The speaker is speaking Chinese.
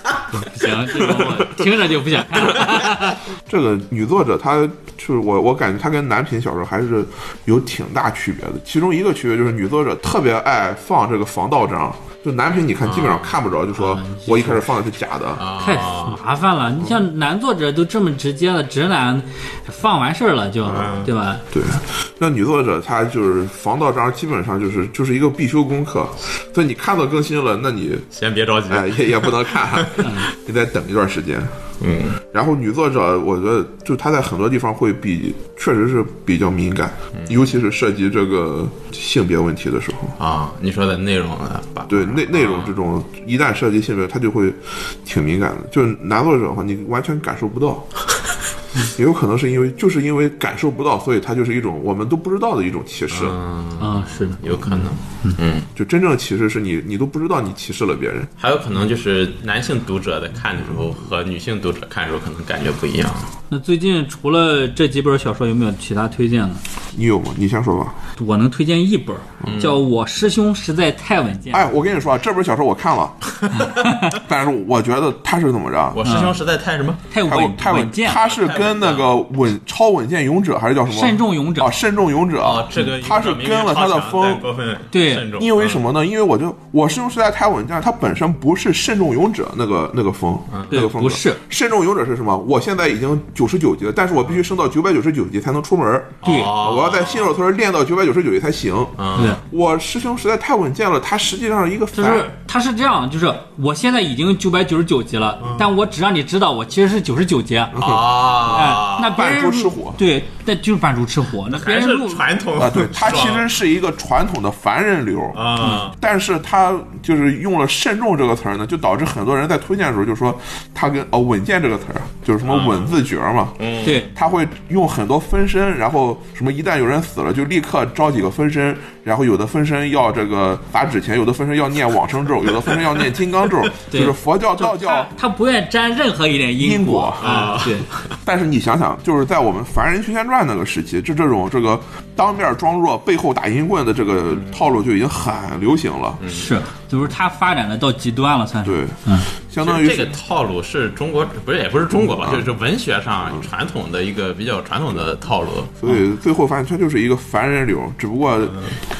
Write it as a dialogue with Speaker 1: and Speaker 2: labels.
Speaker 1: 行，这个我 听着就不想看 了。
Speaker 2: 这个女作者她就是我，我感觉她跟男频小说还是有挺大区别的。其中一个区别就是女作者特别爱放这个防盗章，就男频你看基本上看不着，就说我一开始放的是假的。
Speaker 3: 啊
Speaker 1: 太哎麻烦了，你像男作者都这么直接了，直男放完事儿了就，对吧？
Speaker 2: 对，那女作者她就是防盗章，基本上就是就是一个必修功课。所以你看到更新了，那你
Speaker 3: 先别着急，
Speaker 2: 哎也也不能看，你 得等一段时间。嗯，然后女作者，我觉得就她在很多地方会比，确实是比较敏感，尤其是涉及这个性别问题的时候。
Speaker 3: 啊，你说的内容啊，把
Speaker 2: 对内内容这种，一旦涉及性别，他就会挺敏感的。就是男作者的话，你完全感受不到，也有可能是因为就是因为感受不到，所以他就是一种我们都不知道的一种歧视。
Speaker 1: 嗯，是的，
Speaker 3: 有可能，
Speaker 2: 就真正的歧视是你你都不知道你歧视了别人。
Speaker 3: 还有可能就是男性读者在看的时候和女性读者看的时候可能感觉不一样。
Speaker 1: 那最近除了这几本小说，有没有其他推荐的？
Speaker 2: 你有吗？你先说吧。
Speaker 1: 我能推荐一本，
Speaker 2: 嗯
Speaker 1: 叫《我师兄实在太稳健》。
Speaker 2: 哎，我跟你说啊，这本小说我看 了，但是我觉得他是怎么着？啊
Speaker 3: 我师兄实在太什么？
Speaker 1: 太
Speaker 2: 太
Speaker 1: 稳
Speaker 2: 太
Speaker 1: 稳健了，
Speaker 2: 他是跟那个稳超稳健勇者还是叫什么？
Speaker 1: 慎重勇者
Speaker 2: 啊，慎重勇者
Speaker 3: 哦，这个
Speaker 2: 他是跟了他的风，
Speaker 3: 过分
Speaker 1: 对
Speaker 3: 慎重
Speaker 2: 因
Speaker 1: 嗯
Speaker 2: 为什么呢？因为我就我师兄实在太稳健了，他本身不是慎重勇者那个那个风，那个
Speaker 1: 嗯对
Speaker 2: 风
Speaker 1: 不
Speaker 2: 格
Speaker 1: 是
Speaker 2: 慎重勇者是什么？我现在已经九十九级了，但是我必须升到九百九十九级才能出门儿。
Speaker 1: 对
Speaker 3: 哦
Speaker 2: 我要在新手村练到九百九十九级才行。
Speaker 1: 对，
Speaker 2: 我师兄实在太稳健了，他实际上是一个
Speaker 1: 嗯就
Speaker 2: 反
Speaker 1: 是他是这样，就是我现在已经九百九十九级了，
Speaker 2: 嗯
Speaker 1: 但我只让你知道我其实是九十九级。
Speaker 3: 啊
Speaker 1: 哎，，那别人
Speaker 2: 啊扮猪吃虎
Speaker 1: 对，那就是扮猪吃虎。那别
Speaker 3: 还
Speaker 1: 人
Speaker 3: 是
Speaker 1: 录
Speaker 3: 传统
Speaker 2: 啊，对， 他其
Speaker 3: 爽
Speaker 2: 实嗯是一个传统的凡人流。
Speaker 3: 啊，
Speaker 2: 但是他就是用了“慎重”这个词儿呢，就导致很多人在推荐的时候就说他跟哦“稳健”这个词儿就是什么“稳”字诀儿嘛，
Speaker 1: 对
Speaker 2: 他会用很多分身，然后什么一旦有人死了，就立刻招几个分身，然后有的分身要这个打纸钱，有的分身要念往生咒，有的分身要念金刚咒，
Speaker 1: 对
Speaker 2: 就是佛教、道教
Speaker 1: 他。他不愿沾任何一点
Speaker 2: 因
Speaker 1: 果
Speaker 2: 果嗯
Speaker 1: 啊，对，
Speaker 2: 但是你想想，就是在我们凡人修仙传那个时期，就这种这个当面装弱、背后打阴棍的这个套路就已经很流行了。
Speaker 3: 嗯
Speaker 1: 是，就是他发展的到极端了，算是。
Speaker 2: 对，
Speaker 1: 嗯，
Speaker 2: 相
Speaker 3: 就
Speaker 2: 当
Speaker 3: 是
Speaker 2: 于
Speaker 3: 这
Speaker 2: 是啊
Speaker 3: 个套路是中国不是也不是中国吧，就是文学
Speaker 2: 嗯
Speaker 3: 上传统的一个比较传统的套路。
Speaker 2: 所以最后发现它就是一个凡人流，只不过